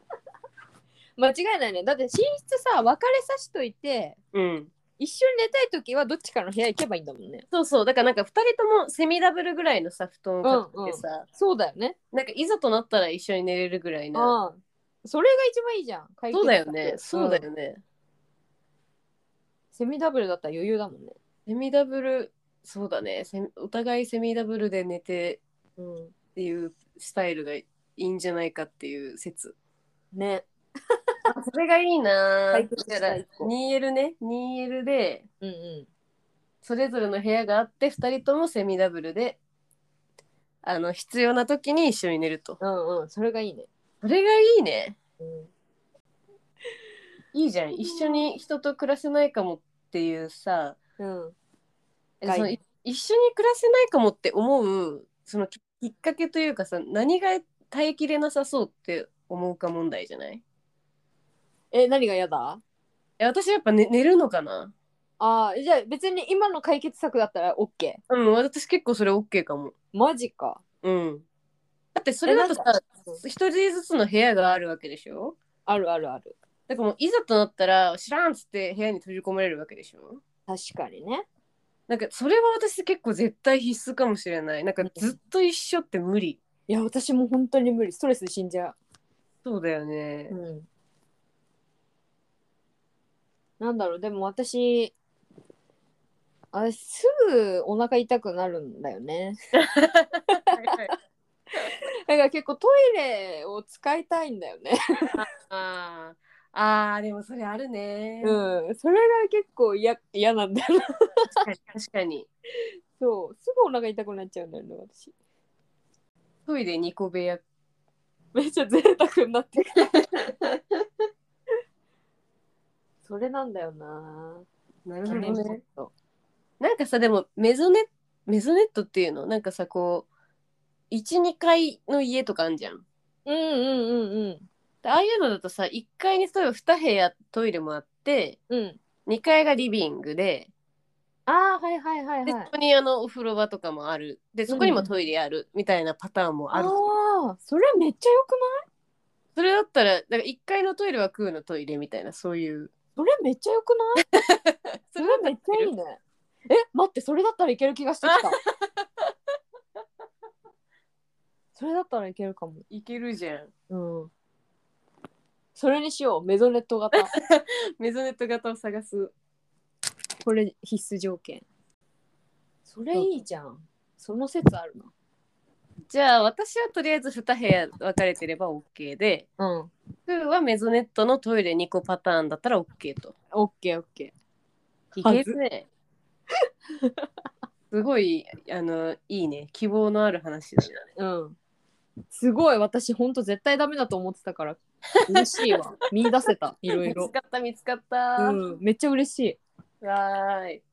間違いないねだって寝室さ別れさしといてうん。一緒に寝たい時はどっちかの部屋行けばいいんだもんねそうそうだからなんか2人ともセミダブルぐらいのさ布団を買ってさ、そうだよねなんかいざとなったら一緒に寝れるぐらいな。ああそれが一番いいじゃん解決そ策うだよね。そうだんよね。セミダブルだったら余裕だもんねセミダブルそうだね。セミお互いセミダブルで寝てうんっていうスタイルがいいんじゃないかっていう説。ねそれがいいな解ぁ。決だしかたらい 2L ね 2L で。うんうんそれぞれの部屋があって2人ともセミダブルであの必要な時に一緒に寝るとうんうんそれがいいねそれがいいねうんいいじゃん一緒に人と暮らせないかもっていうさ、うんえはいそのい一緒に暮らせないかもって思うそのききっかけというかさ何が耐えきれなさそうって思うか問題じゃないえ何が嫌だえ私やっぱ、ね、寝るのかなああじゃあ別に今の解決策だったら OK うん私結構それ OK かもマジかうんだってそれだとさえなんかうん一人ずつの部屋があるわけでしょあるあるあるだからもういざとなったら知らんっつって部屋に閉じ込められるわけでしょ確かにねなんかそれは私結構絶対必須かもしれないなんかずっと一緒って無理いや私も本当に無理ストレスで死んじゃそうだよねう、んなんだろうでも私あれすぐお腹痛くなるんだよね だから結構トイレを使いたいんだよね。あーああでもそれあるね、 うん、それが結構嫌嫌なんだよな確かに確かに そうすぐお腹痛くなっちゃうんだよね私トイレ2個部屋めっちゃ贅沢になってくる それなんだよなな去年もっとなんかさでもメゾネメゾネットっていうのなんかさこう12階の家とかあんじゃんうんうんうんうんでああいうのだとさ1階に例えば2部屋トイレもあってうん2階がリビングでああはいはいはいではそいこにあのお風呂場とかもあるでそこにもトイレあるみたいなパターンもあある、あそれめっちゃよくないそれだったらなんか1階のトイレは空のトイレみたいなそういうそれめっちゃよくないそ それれだっためらっちゃいいねえ待ってそれだったらいける気がして きたそれだったらいけるかもいけるじゃんうんそれにしようメゾネット 型メゾネット型を探すこれ必須条件それいいじゃんその説あるじゃあ私はとりあえず2部屋分かれてれば OK でなうん空はメゾネットのトイレ2個パターンだったら OK とオッケーオッケいけるね。 すごい、あの、いいね。希望のある話だね。ーうんすごい私ほんと絶対ダメだと思ってたから嬉しい わ見出せたいろい見ろつ、かった、見つかった。うん、めっちゃ嬉しいわーい。